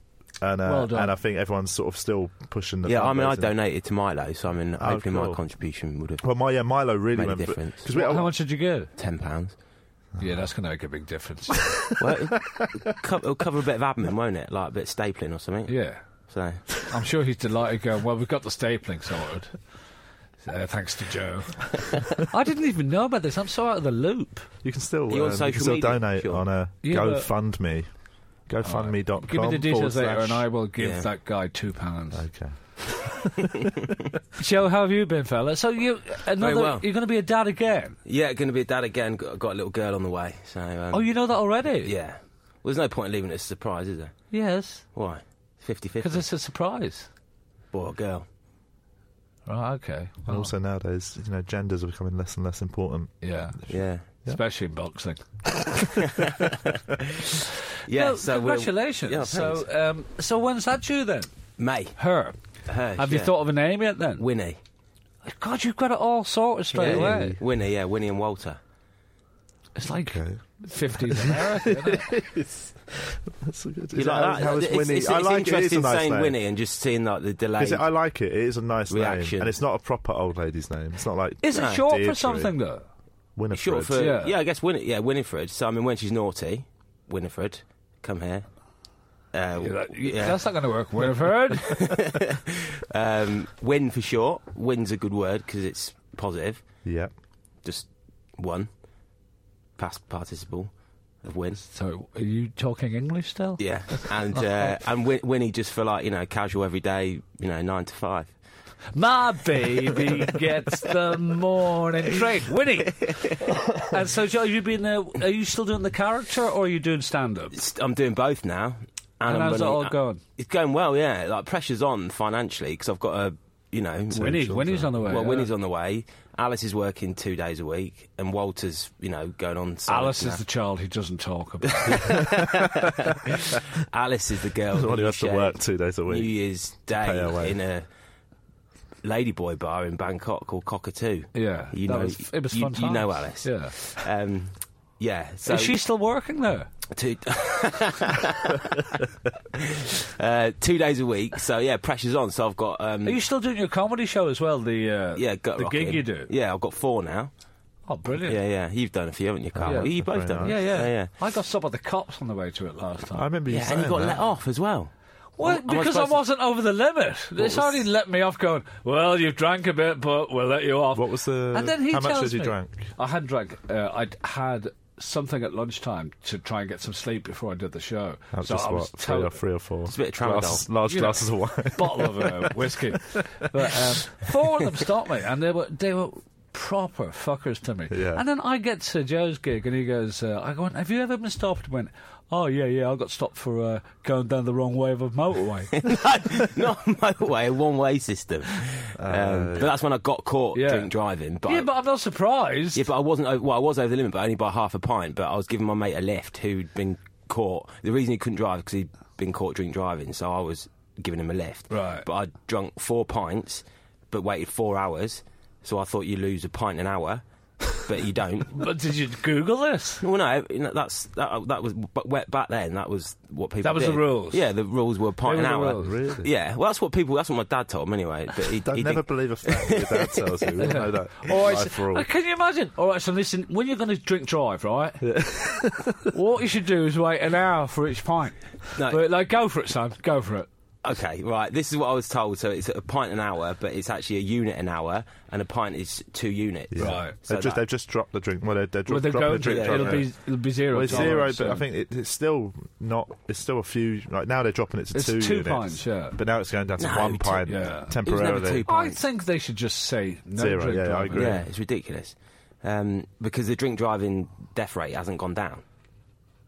and uh, Well done. and I think everyone's sort of still pushing the. yeah, I mean, I fundraising. donated to Milo, so I mean, hopefully cool. my contribution would have Well, my yeah, Milo really Made a went difference. because How much did you get? ten pounds. Yeah, that's going to make a big difference. Well, it'll, co- it'll cover a bit of admin, won't it? Like a bit of stapling or something. yeah. So I'm sure he's delighted going, well, we've got the stapling sorted. Uh, thanks to Joe. I didn't even know about this. I'm so out of the loop. you can still You um, you on can social still media, donate Sean? on a Yeah, but- GoFundMe, GoFundMe.com. Give me the details forward later and I Oh. slash- Uh, will give Yeah. that guy two pounds. Okay. Joe, how have you been, fella? So you, another, well. you're going to be a dad again? yeah, going to be a dad again. Got, got a little girl on the way. So um, Oh, you know that already? yeah. Well, there's no point in leaving it as a surprise, is there? Yes, Why? 50 because 50. it's a surprise. Boy or girl. Right, okay. And Well, also nowadays, you know, genders are becoming less and less important. yeah. Yeah. especially in boxing. Yeah, No, so we'll- congratulations. Yeah, so, thanks. um, so when's that due then? May. Her. Hers, Have you yeah. thought of a name yet then? Winnie? God, you've got it all sorted straight Yeah. away. Winnie, yeah, Winnie and Walter. It's like Okay. 50s America. isn't it? That's a good. You is that how- how is It's- Winnie? It's, I it's like it. It is interesting a nice saying name. Winnie and just seeing like the delay. Is it- I like it. It is a nice Reaction. name, and it's not a proper old lady's name. It's not like Is it No, short for Deirdre. something though? Winifred. Short for Yeah. yeah. I guess Winnie. Yeah, Winifred. So I mean, when she's naughty, Winifred, come here. Uh, You're like, "Y- yeah. That's not going to work, Winifred. um, win for short. Win's a good word because it's positive. Yeah. Just one. Past participle of win. so, are you talking English still? Yeah, and uh, and Win- Winnie just for like you know casual everyday you know nine to five. My baby gets the morning train. Winnie. and so, Joe, you been there? Are you still doing the character, or are you doing stand-up? It's- I'm doing both now. And I'm how's it all going? It's going well, yeah. Like pressure's on financially because I've got a you know Winnie, Winnie's on the way. Well, yeah. Winnie's on the way. Alice is working two days a week, and Walter's you know going on. site Alice now. is the child he doesn't talk about. Alice is the girl The one who has to shaved work two days a New week. Year's pay her Day way. in a ladyboy bar in Bangkok called Cockatoo. Yeah, you that know, was- it was you, fun you know times. Alice. Yeah. um, yeah. So is she still working there? two, uh, two days a week. So yeah, pressure's on. So I've got um, Are you still doing your comedy show as well? The uh, yeah, gut the gig rocking. you do. Yeah, I've got four now. Oh, brilliant! Yeah, yeah. You've done a few, haven't you, Carl? Yeah. you both Very done. yeah, yeah. yeah, yeah. I got stopped by the cops on the way to it last time. I remember you Yeah, saying and you got that. let off as well. Well, Am I because I supposed to- wasn't over the limit. It's already let me off going, well, you've drank a bit, but we'll let you off. What was the- And then he how much tells had you me- drank? I had drank. Uh, I'd had something at lunchtime to try and get some sleep before I did the show. That was so just I was what, three to- or, three or four. It's a bit of tramadol. Glasses, large You know. glasses of wine. bottle of uh, whiskey. But um, four of them stopped me, and they were they were proper fuckers to me. Yeah. And then I get to Joe's gig, and he goes, uh, "I go, have you ever been stopped?" And went, "Oh yeah, yeah, I got stopped for uh, going down the wrong way of a motorway." Not a motorway, a one-way system. um, but that's when I got caught Uh, yeah. drink driving. But yeah, I- but I'm not surprised. Yeah, but I wasn't. o- Well, I was over the limit, but only by half a pint. But I was giving my mate a lift who'd been caught. The reason he couldn't drive because he'd been caught drink driving, so I was giving him a lift. Right. But I'd drunk four pints, but waited four hours, so I thought you lose a pint an hour, but you don't. But did you Google this? Well, no, you know, that's that, that was but wet- back then. That was what people. That was the did. rules. Yeah, the rules were a pint They an were the hour. rules. Really? Yeah. Well, that's what people. That's what my dad told me anyway. But he, Don't he never didn't- believe a fact that your dad tells you. We all know that. Or Life rule. uh, can you imagine? All right, so listen, when you're going to drink drive, right? what you should do is wait an hour for each pint. No. But like, go for it, son. Go for it. Okay, right. This is what I was told. So it's a pint an hour, but it's actually a unit an hour, and a pint is two units. Yeah. Right. They've, So just, that- they've just dropped the drink. Well, they're, they're Well, dro- they're dropping the going drink. to, drop it'll rate. be it'll be zero. Well, it's zero, tolerance, but I so- think it, it's still not. It's still a few. Like now, they're dropping it to It's two. two units, pints, yeah. But now it's going down to No, one two- pint yeah. It was never temporarily. two I pints. think they should just say no Zero, drink yeah, I driving. agree. yeah, it's ridiculous um, because the drink driving death rate hasn't gone down.